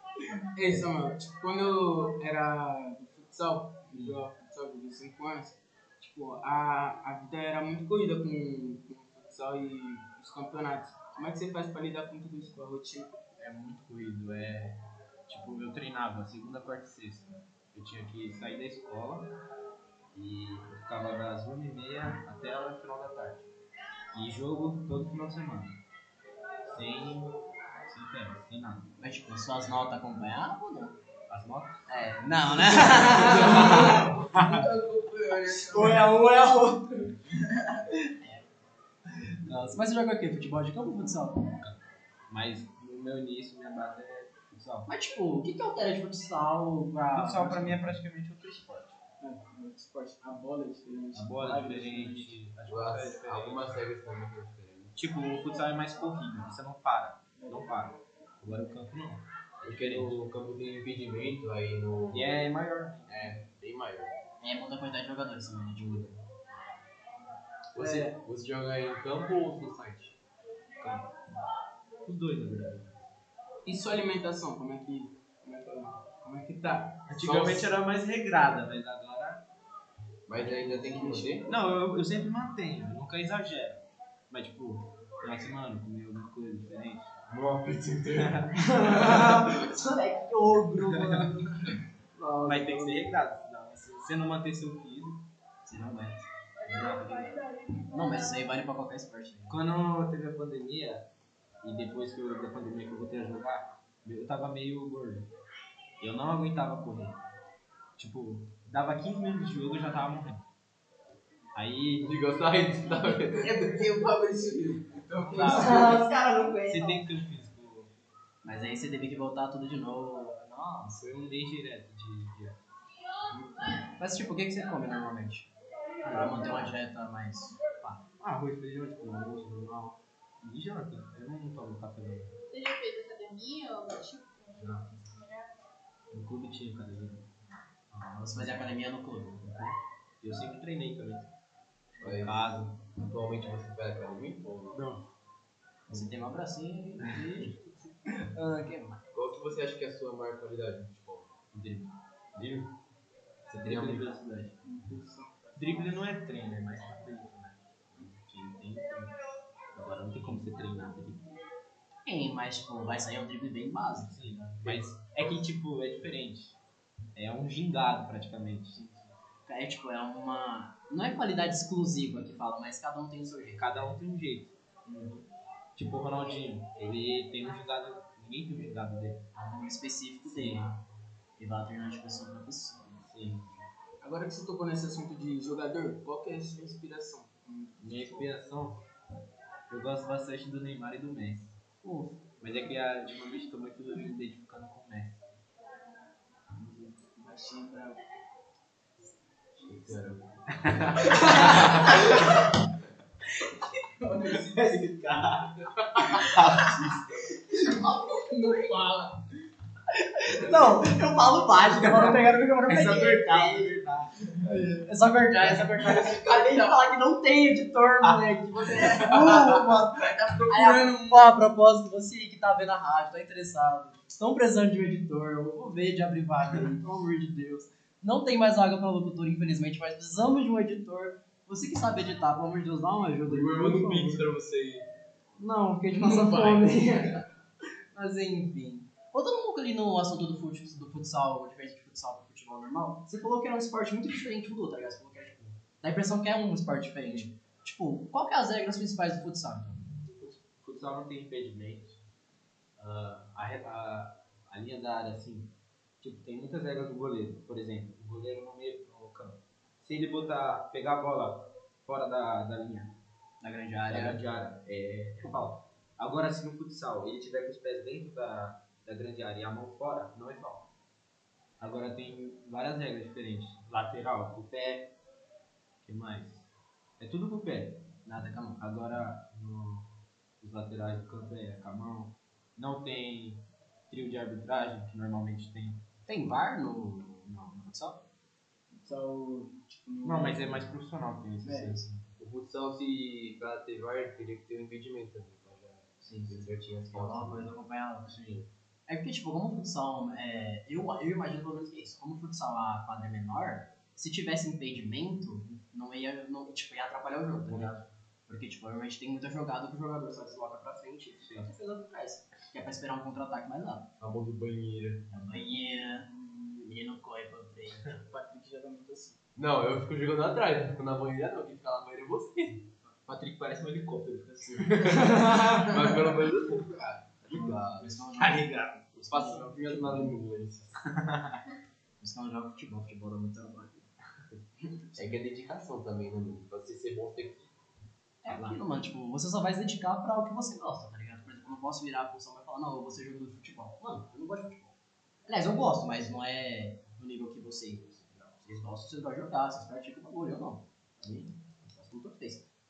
É isso, mano. Tipo, quando eu era do futsal, eu jogava futsal com 5 anos, tipo, a, a vida era muito corrida com, com o futsal. futsal e os campeonatos. Como é que você faz pra lidar com tudo isso, com a rotina? É muito corrido, é. Tipo, eu treinava segunda, quarta e sexta. Eu tinha que sair da escola e eu ficava das 1h30 até o final da tarde. E jogo todo final de semana. Sem. Sem tempo, sem nada. Mas tipo, suas notas acompanhavam ou não? As notas? É. Não, né? Ou é um ou é outro. É. Nossa, mas você joga o quê? Futebol de campo ou futsal? Mas no meu início, minha base é futsal. Mas tipo, o que que altera de futsal pra... Futsal pra mim é praticamente outro esporte. esporte, a bola é diferente. A bola é diferente, as coisas é Algumas, diferente. algumas regras também são diferentes. Tipo, o futsal é mais corrido, você não para. Não para. Agora o campo não. Porque no campo tem impedimento, aí no. E é maior. É, bem maior. É, muda a quantidade de jogadores também, né? Tipo, Você, você joga em campo ou no site? Os dois, na verdade. E sua alimentação, como é que. Como é que, como é que tá? Antigamente era mais regrada, mas agora. Mas ainda tem que mexer. Não, eu, eu sempre mantenho, eu nunca exagero. Mas tipo, final de semana comer alguma coisa diferente. Moleque, que ogro, mano. Nossa, Mas tem que ser regrado, senão se você não manter seu físico. Você não aguenta. Não, mas isso aí vale pra qualquer esporte. né? Quando teve a pandemia, e depois que eu, da pandemia que eu voltei a jogar, eu tava meio gordo. Eu não aguentava correr. Tipo, dava 15 minutos de jogo e já tava morrendo. Aí Diga o site, tá vendo? É porque o Fabrício viu. Então, Tá. os caras não você tem que ter um físico. Mas aí você teve que voltar tudo de novo. Nossa. Foi um mês direto de dieta. Mas tipo, o que, que você come normalmente? Pra manter uma dieta mais... Arroz, feijão, tipo, almoço normal. E janta. Eu não tomo café da manhã. Você já fez academia ou tipo, Já. No clube tinha academia. Ah, Você fazia academia no clube. E eu sempre treinei também. Aí, Em casa. Atualmente você pega academia ou não? Não. Você tem uma bracinha e... né? ah, que mais? Qual que você acha que é a sua maior qualidade Tipo, no futebol? Drible. Drible? Você Drible. drible na velocidade. Drible não é treino, é mais treino. Quem tem, tem. Agora não tem como você treinar drible. Tem, mas tipo, vai sair um drible bem básico. Sim, mas é que, tipo, é diferente. É um gingado praticamente. É tipo, é uma... Não é qualidade exclusiva que fala, mas cada um tem o seu jeito. Cada um tem um jeito. Tipo o Ronaldinho, ele tem um gingado. Ninguém tem um gingado dele. Cada um específico dele. E vai alternando de pessoa pra pessoa. Sim. Agora que você tocou nesse assunto de jogador, qual que é a sua inspiração? Minha inspiração, eu gosto bastante do Neymar e do Messi. Mas é que ah, ultimamente estou muito me identificando com o Messi. Baixinho pra. Sincero. Não fala. Não, eu falo baixo, que eu vou pegar no microfone. É só cortar. É só cortar, é só cortar. Acabei de falar que não tem editor, moleque. Você é burro, mano. Aí, ó, a propósito, você que tá vendo a rádio, tá interessado. Estão precisando de um editor, eu vou ver de abrir vaga, pelo amor de Deus. Não tem mais vaga pra locutor, infelizmente, mas precisamos de um editor. Você que sabe editar, pelo amor de Deus, dá uma ajuda aí. por favor. pra você aí. Não, porque a gente passa Não vai. fome. Mas enfim. Voltando um pouco ali no assunto do, fut, do futsal, diferente de futsal pro futebol normal, você falou que era um esporte muito diferente do outro, tá ligado? Você falou que era, tipo, dá a impressão que é um esporte diferente. Tipo, qual que é as regras principais do futsal? então? Futsal não tem impedimento. Ah, a, re- a- a linha da área, assim, tipo, tem muitas regras do goleiro. Por exemplo, o goleiro no meio do campo. Se ele botar, pegar a bola fora da, da linha, Na grande da área. grande área, é, é falta. Agora, se no futsal ele tiver com os pés dentro da, da grande área e a mão fora, não é falta. Agora tem várias regras diferentes. Lateral, com o pé, o que mais? É tudo com o pé. Nada, calma. Agora, no, os laterais do campo é com a mão. Não tem trio de arbitragem, que normalmente tem. Tem VAR no, no, no futsal? Só Não, mas é mais profissional que isso. É. assim. O futsal, se pra ter VAR, teria que ter um impedimento também. pra já Sim, ter certinho as Alguma fotos. coisa acompanhava. É porque, tipo, como o futsal, é, eu, eu imagino pelo menos que é isso. Como o futsal a quadra é menor, se tivesse impedimento, não ia, não, tipo, ia atrapalhar o jogo, tá ligado? Porque, tipo, realmente tem muita jogada que o jogador só desloca pra frente e Sim. a defesa pra trás. Que é pra esperar um contra-ataque É mais rápido. A mão do banheiro. Na banheira, um menino corre pra frente. O Patrick já tá muito assim. Não, eu fico jogando atrás, não fico na banheira não, quem fica lá na banheira é você. Patrick parece um helicóptero, fica assim. Mas pelo menos eu tô, cara. Tá ligado. Por isso que eu não Tá jogo- ligado? por isso que eu não Passa jogo- o primeiro nada em inglês. por isso que eu não jogo futebol, futebol dá muito trabalho. É que é dedicação também, né, mano? Pra você ser bom, você tem que. É aquilo, mano. Tipo, você só vai se dedicar pra o que você gosta, tá ligado? Por exemplo, eu não posso virar a função e falar, não, eu vou ser jogador de futebol. Mano, eu não gosto de futebol. Aliás, eu gosto, mas não é no nível que vocês. Vocês gostam, vocês gostam de jogar, vocês praticam o bagulho, eu não. Pra mim, eu gosto muito que vocês.